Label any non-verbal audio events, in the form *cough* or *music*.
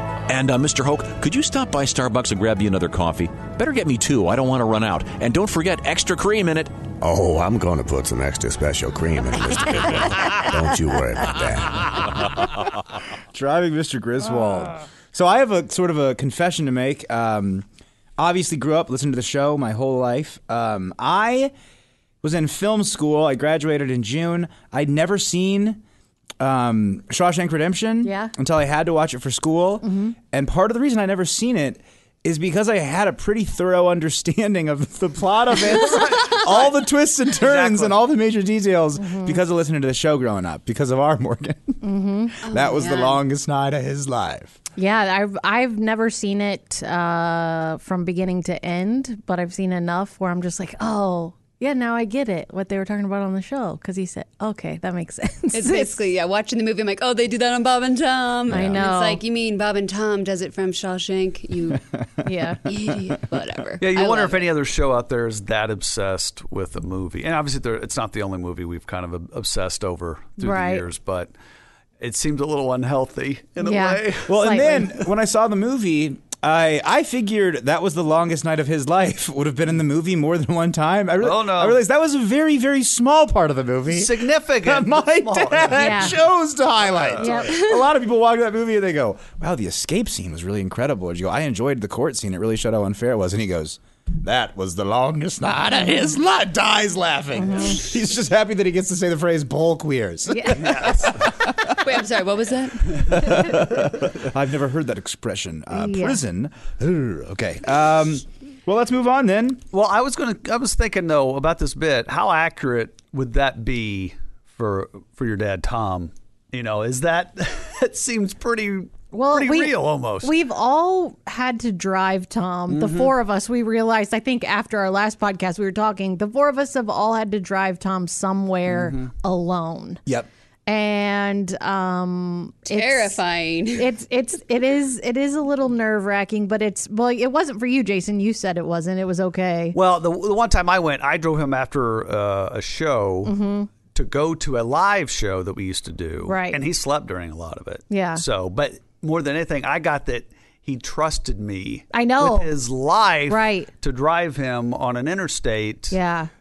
And uh, Mr. Hoke, could you stop by Starbucks and grab me another coffee? Better get me two. I don't want to run out. And don't forget extra cream in it. Oh, I'm going to put some extra special cream in, Mr. *laughs* Griswold. Don't you worry about that. Driving Mr. Griswold. Ah. So I have a sort of a confession to make. Um, obviously, grew up listening to the show my whole life. Um, I was in film school. I graduated in June. I'd never seen um, Shawshank Redemption Yeah. Mm-hmm. until I had to watch it for school. And part of the reason I never seen it is because I had a pretty thorough *laughs* understanding of the plot of *laughs* it, all the twists and turns, and all the major details Mm-hmm. because of listening to the show growing up. Because of our *laughs* Morgan, Oh, that was the man. longest night of his life. Mm-hmm. Yeah, I've I've never seen it uh, from beginning to end, but I've seen enough where I'm just like, oh. Yeah, now I get it. What they were talking about on the show, because he said, "Okay, that makes *laughs* sense." It's basically, yeah, watching the movie, I'm like, oh, they do that on Bob and Tom. I And know. It's like, you mean Bob and Tom does it from Shawshank? *laughs* You yeah, *laughs* idiot. Whatever. Yeah, you I wonder love if any other show out there is that obsessed with a movie. And obviously, there, it's not the only movie we've kind of ob- obsessed over through Right. the years, but it seems a little unhealthy in Yeah. a way. Well, Slightly. and *laughs* then when I saw the movie, I I figured that was the longest night of his life. *laughs* Would have been in the movie more than one time. I, reali- Oh, no. I realized that was a very very small part of the movie. that *laughs* Significant. my Small. dad Yeah. chose to highlight. Yep. A lot of people watch that movie and they go, "Wow, the escape scene was really incredible." Or you go, "I enjoyed the court scene; it really showed how unfair it was." And he goes, "That was the longest night of his life." Dies laughing. Mm-hmm. *laughs* He's just happy that he gets to say the phrase "bull queers." it. *laughs* Wait, I'm sorry, what was that? *laughs* I've never heard that expression. Uh, Yeah. Prison. Ugh, okay. Um, well, let's move on then. Well, I was going to. I was thinking though about this bit. How accurate would that be for for your dad, Tom? You know, is that *laughs* that seems pretty pretty real almost? Mm-hmm. We've all had to drive Tom. The four of us, we realized, I think after our last podcast, we were talking, the four of us have all had to drive Tom somewhere Mm-hmm. alone. Yep. And um it's- Terrifying. It's it's it is it is a little nerve wracking, but it's well, it wasn't for you, Jason. You said it wasn't. It was okay. Well, the, the one time I went, I drove him after uh, a show to go to a live show that we used to do. Mm-hmm. Right. And he slept during a lot of it. Yeah. So, but more than anything, I got that he trusted me. I know. With his life. Right. To drive him on an interstate. Yeah.